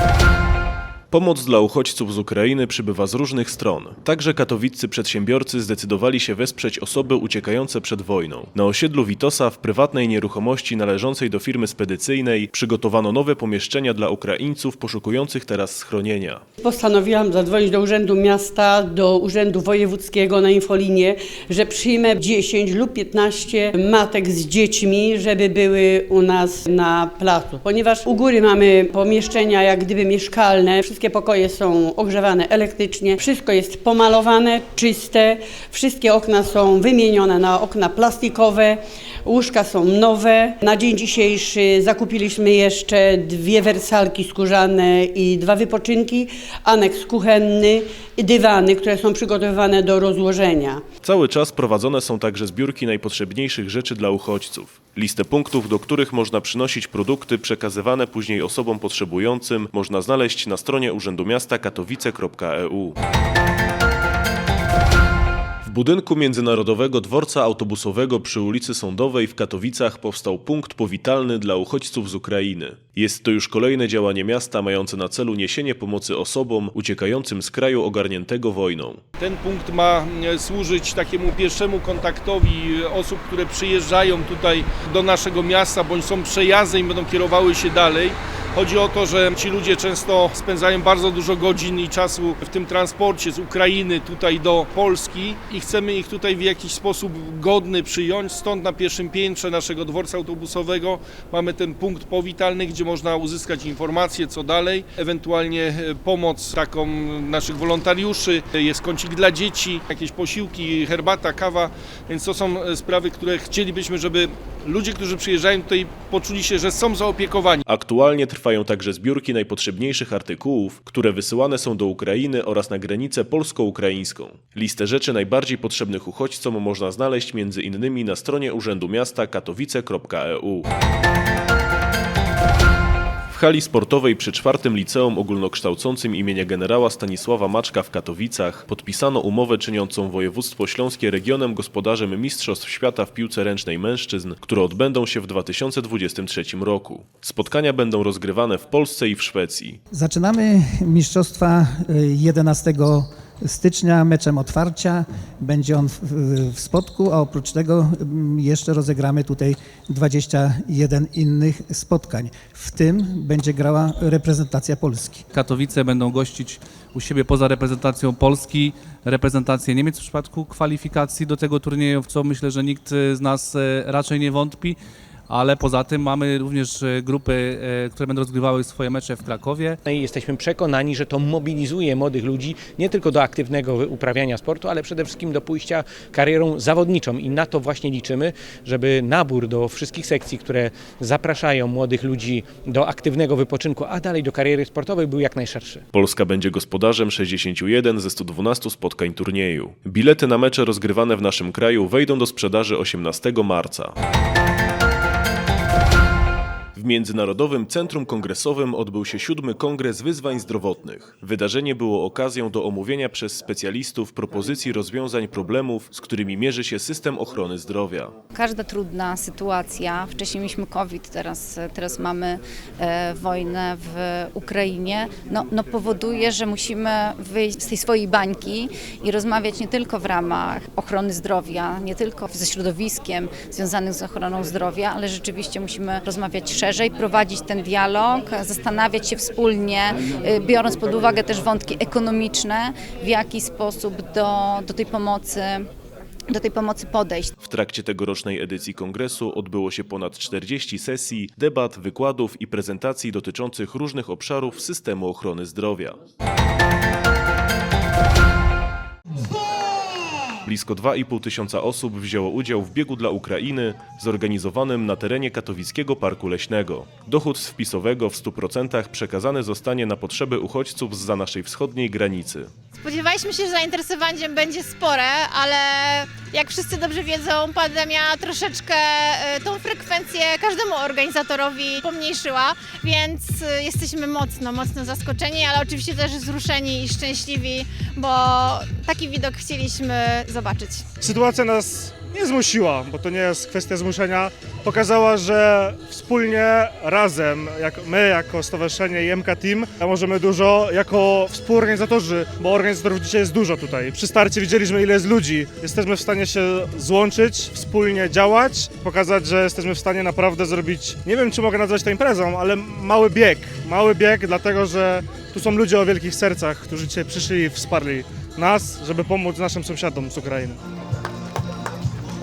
Pomoc dla uchodźców z Ukrainy przybywa z różnych stron. Także katowiccy przedsiębiorcy zdecydowali się wesprzeć osoby uciekające przed wojną. Na osiedlu Witosa w prywatnej nieruchomości należącej do firmy spedycyjnej przygotowano nowe pomieszczenia dla Ukraińców poszukujących teraz schronienia. Postanowiłam zadzwonić do Urzędu Miasta, do Urzędu Wojewódzkiego na infolinię, że przyjmę 10 lub 15 matek z dziećmi, żeby były u nas na placu. Ponieważ u góry mamy pomieszczenia jak gdyby mieszkalne, wszystkie pokoje są ogrzewane elektrycznie, wszystko jest pomalowane, czyste, wszystkie okna są wymienione na okna plastikowe, łóżka są nowe. Na dzień dzisiejszy zakupiliśmy jeszcze dwie wersalki skórzane i dwa wypoczynki, aneks kuchenny i dywany, które są przygotowywane do rozłożenia. Cały czas prowadzone są także zbiórki najpotrzebniejszych rzeczy dla uchodźców. Listę punktów, do których można przynosić produkty przekazywane później osobom potrzebującym, można znaleźć na stronie Urzędu Miasta katowice.eu. W budynku Międzynarodowego Dworca Autobusowego przy ulicy Sądowej w Katowicach powstał punkt powitalny dla uchodźców z Ukrainy. Jest to już kolejne działanie miasta mające na celu niesienie pomocy osobom uciekającym z kraju ogarniętego wojną. Ten punkt ma e, służyć takiemu pierwszemu kontaktowi osób, które przyjeżdżają tutaj do naszego miasta bądź są przejazdem i będą kierowały się dalej. Chodzi o to, że ci ludzie często spędzają bardzo dużo godzin i czasu w tym transporcie z Ukrainy tutaj do Polski i chcemy ich tutaj w jakiś sposób godny przyjąć. Stąd na pierwszym piętrze naszego dworca autobusowego mamy ten punkt powitalny, gdzie można uzyskać informacje co dalej, ewentualnie e, pomoc taką naszych wolontariuszy, jest kącik dla dzieci, jakieś posiłki, herbata, kawa, więc to są e, sprawy, które chcielibyśmy, żeby ludzie, którzy przyjeżdżają tutaj poczuli się, że są zaopiekowani. Aktualnie trwają także zbiórki najpotrzebniejszych artykułów, które wysyłane są do Ukrainy oraz na granicę polsko-ukraińską. Listę rzeczy najbardziej potrzebnych uchodźcom można znaleźć między innymi na stronie Urzędu Miasta katowice.eu. Hali sportowej przy czwartym liceum ogólnokształcącym imienia generała Stanisława Maczka w Katowicach podpisano umowę czyniącą województwo śląskie regionem gospodarzem Mistrzostw Świata w piłce ręcznej mężczyzn, które odbędą się w 2023 roku. Spotkania będą rozgrywane w Polsce i w Szwecji. Zaczynamy mistrzostwa y, 11 stycznia meczem otwarcia. Będzie on w, w Spodku, a oprócz tego mm, jeszcze rozegramy tutaj 21 innych spotkań. W tym będzie grała reprezentacja Polski. Katowice będą gościć u siebie poza reprezentacją Polski, reprezentację Niemiec w przypadku kwalifikacji do tego turnieju, w co myślę, że nikt z nas e, raczej nie wątpi. Ale poza tym mamy również e, grupy, e, które będą rozgrywały swoje mecze w Krakowie. No i jesteśmy przekonani, że to mobilizuje młodych ludzi nie tylko do aktywnego uprawiania sportu, ale przede wszystkim do pójścia karierą zawodniczą i na to właśnie liczymy, żeby nabór do wszystkich sekcji, które zapraszają młodych ludzi do aktywnego wypoczynku, a dalej do kariery sportowej był jak najszerszy. Polska będzie gospodarzem 61 ze 112 spotkań turnieju. Bilety na mecze rozgrywane w naszym kraju wejdą do sprzedaży 18 marca. W Międzynarodowym Centrum Kongresowym odbył się siódmy Kongres Wyzwań Zdrowotnych. Wydarzenie było okazją do omówienia przez specjalistów propozycji rozwiązań problemów, z którymi mierzy się system ochrony zdrowia. Każda trudna sytuacja, wcześniej mieliśmy COVID, teraz, teraz mamy e, wojnę w Ukrainie, no, no powoduje, że musimy wyjść z tej swojej bańki i rozmawiać nie tylko w ramach ochrony zdrowia, nie tylko ze środowiskiem związanym z ochroną zdrowia, ale rzeczywiście musimy rozmawiać szerzej, prowadzić ten dialog, zastanawiać się wspólnie, y, biorąc pod uwagę też wątki ekonomiczne, w jaki sposób do, do tej pomocy do tej pomocy podejść. W trakcie tegorocznej edycji kongresu odbyło się ponad 40 sesji, debat, wykładów i prezentacji dotyczących różnych obszarów systemu ochrony zdrowia. Blisko 2,5 tysiąca osób wzięło udział w biegu dla Ukrainy zorganizowanym na terenie Katowickiego Parku Leśnego. Dochód z wpisowego w 100% przekazany zostanie na potrzeby uchodźców zza naszej wschodniej granicy. Spodziewaliśmy się, że zainteresowanie będzie spore, ale jak wszyscy dobrze wiedzą, pandemia troszeczkę e, tą frekwencję każdemu organizatorowi pomniejszyła, więc e, jesteśmy mocno, mocno zaskoczeni, ale oczywiście też wzruszeni i szczęśliwi, bo taki widok chcieliśmy zobaczyć. Sytuacja nas nie zmusiła, bo to nie jest kwestia zmuszenia, pokazała, że wspólnie, razem, jak my jako stowarzyszenie i MK Team, możemy dużo jako współorganizatorzy, bo organizatorów dzisiaj jest dużo tutaj. Przy starcie widzieliśmy ile jest ludzi. Jesteśmy w stanie się złączyć, wspólnie działać, pokazać, że jesteśmy w stanie naprawdę zrobić, nie wiem czy mogę nazwać to imprezą, ale mały bieg. Mały bieg, dlatego że tu są ludzie o wielkich sercach, którzy dzisiaj przyszli i wsparli nas, żeby pomóc naszym sąsiadom z Ukrainy.